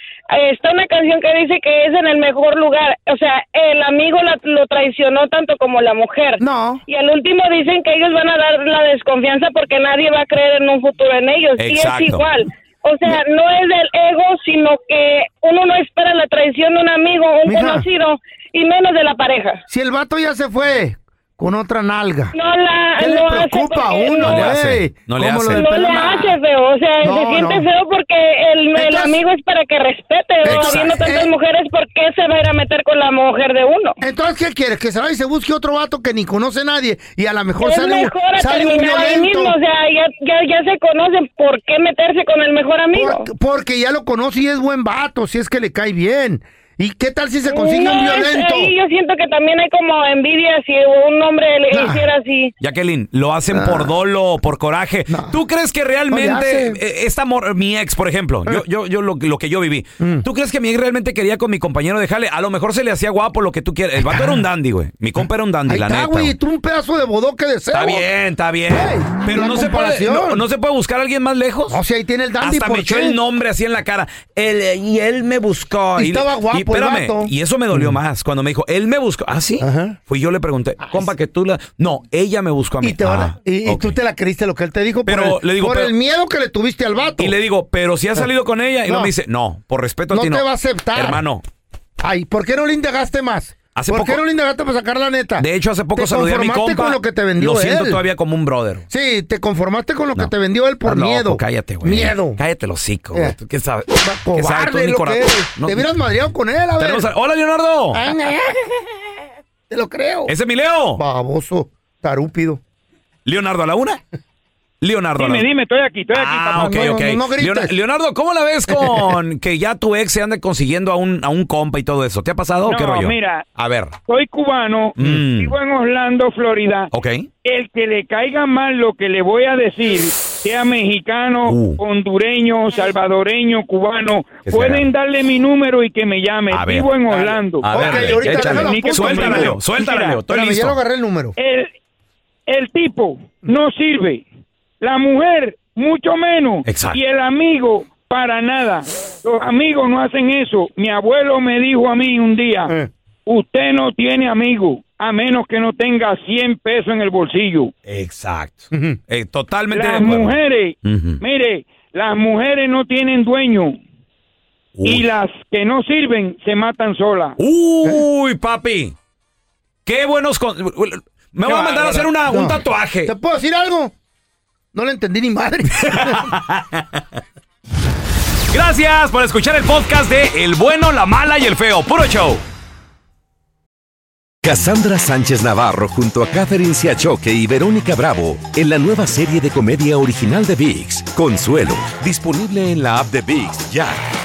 eh, está una canción que dice que es en el mejor lugar. O sea, el amigo la- lo traicionó tanto como la mujer. No. Y al último dicen que ellos van a dar la desconfianza porque nadie va a creer en un futuro en ellos. Y es Exacto. igual. O sea, no es del ego, sino que uno no espera la traición de un amigo, un Mija. conocido, y menos de la pareja. Si el vato ya se fue con otra nalga. No la- ¿Qué no le hace preocupa a porque uno, no- No le hace, güey? no le Como lo hace. del No le pelo largo. hace, feo, o sea, No, se siente no. feo porque el, el Entonces- amigo es para que respete. ¿no? Exacto. Habiendo tantas mujeres, ¿por qué se va a ir a meter con la mujer de uno? Entonces, ¿qué quieres? Que se vaya y se busque otro vato que ni conoce a nadie y a lo mejor es sale, un- mejor a sale un terminar ahí violento. mismo, o sea, ya, ya, ya se conocen, ¿por qué meterse con el mejor amigo? Por- porque ya lo conoce y es buen vato, si es que le cae bien. ¿Y qué tal si se consigue un No, es- violento? ahí yo siento que también hay como envidia si un hombre le hiciera así. Jacqueline, lo hacen Ah. por dolo o por coraje. ¿Tú crees que realmente eh, esta mor- mi ex, por ejemplo, yo, yo, yo lo, lo que yo viví, Mm. ¿tú crees que mi ex realmente quería con mi compañero dejarle? A lo mejor se le hacía guapo lo que tú quieras. El vato era un dandy, güey. Mi compa era un dandy, la Ah, neta. güey, y güey. tú un pedazo de bodoque de cebo. ¿Eh? Está bien, está bien. Pero la no se, puede, comparación. no, no se puede buscar a alguien más lejos. O sea, ahí tiene el dandy, Hasta ¿por me echó qué? el nombre así en la cara. Él, eh, y él me buscó. Y le- estaba guapo Y, el espérame, vato. Mm. y eso me dolió más cuando me dijo, él me buscó. Ah, sí. Fui yo le pregunté, compa, que tú la. No, ella me buscó a mí. Y, te van a- Ah, y- y ok. tú te la creíste lo que él te dijo Pero por, el, le digo, por pero- el miedo que le tuviste al vato. Y le digo, pero si has salido con ella. Y No. no me dice, no, por respeto a No ti no. te va a aceptar. Hermano, Ay, ¿por qué no le indagaste más? Hace ¿Por poco- qué no le indagaste para sacar la neta? de hecho, hace poco Te saludé a mi conformaste compa. con lo que te vendió Lo siento él. todavía como un brother. Sí, te conformaste con lo que te vendió él por Estás loco, miedo. pues cállate, güey. Miedo. Cállate los hocico, güey. Eh. ¿Tú ¿Qué sabes? ¿Qué sabes tú Cobarde de mi lo corazón? que eres. No- Te hubieras madreado con él, a ver. Tenemos ¡Oh! a- Hola, Leonardo. Ay, ay, ay. Te lo creo. Ese es mi Leo. Baboso, tarúpido. Leonardo a la una. Leonardo a la dime, estoy aquí, estoy aquí. Ah, ok, papá. ok. Leona- Leonardo, ¿cómo la ves con que ya tu ex se ande consiguiendo a un, a un compa y todo eso? ¿Te ha pasado o qué No, rollo? mira. A ver. Soy cubano, Mm. vivo en Orlando, Florida. Ok. El que le caiga mal lo que le voy a decir, sea mexicano, hondureño, salvadoreño, cubano, Uh. Que se pueden darle mi número y que me llame. A ver. vivo en Orlando. A ver, Ok, Leo, ahorita échale. déjalo, apunto Suéltala, primero. Leo, suéltala, Mira, Leo, estoy espérame, listo. ya lo agarré el número. El, el tipo no sirve, la mujer mucho menos Exacto. y el amigo para nada. Los amigos no hacen eso. Mi abuelo me dijo a mí un día, usted no tiene amigo a menos que no tenga 100 pesos en el bolsillo. Exacto. Eh, totalmente Las de acuerdo. mujeres, Ujú. mire, las mujeres no tienen dueño. Y las que no sirven se matan solas. Uy, papi. Qué buenos. con- Me voy a mandar a hacer una, un No. tatuaje. ¿Te puedo decir algo? No le entendí ni madre. Gracias por escuchar el podcast de El bueno, la mala y el feo. Puro show. Cassandra Sánchez Navarro junto a Catherine Siachoque y Verónica Bravo en la nueva serie de comedia original de VIX, Consuelo, disponible en la app de VIX ya.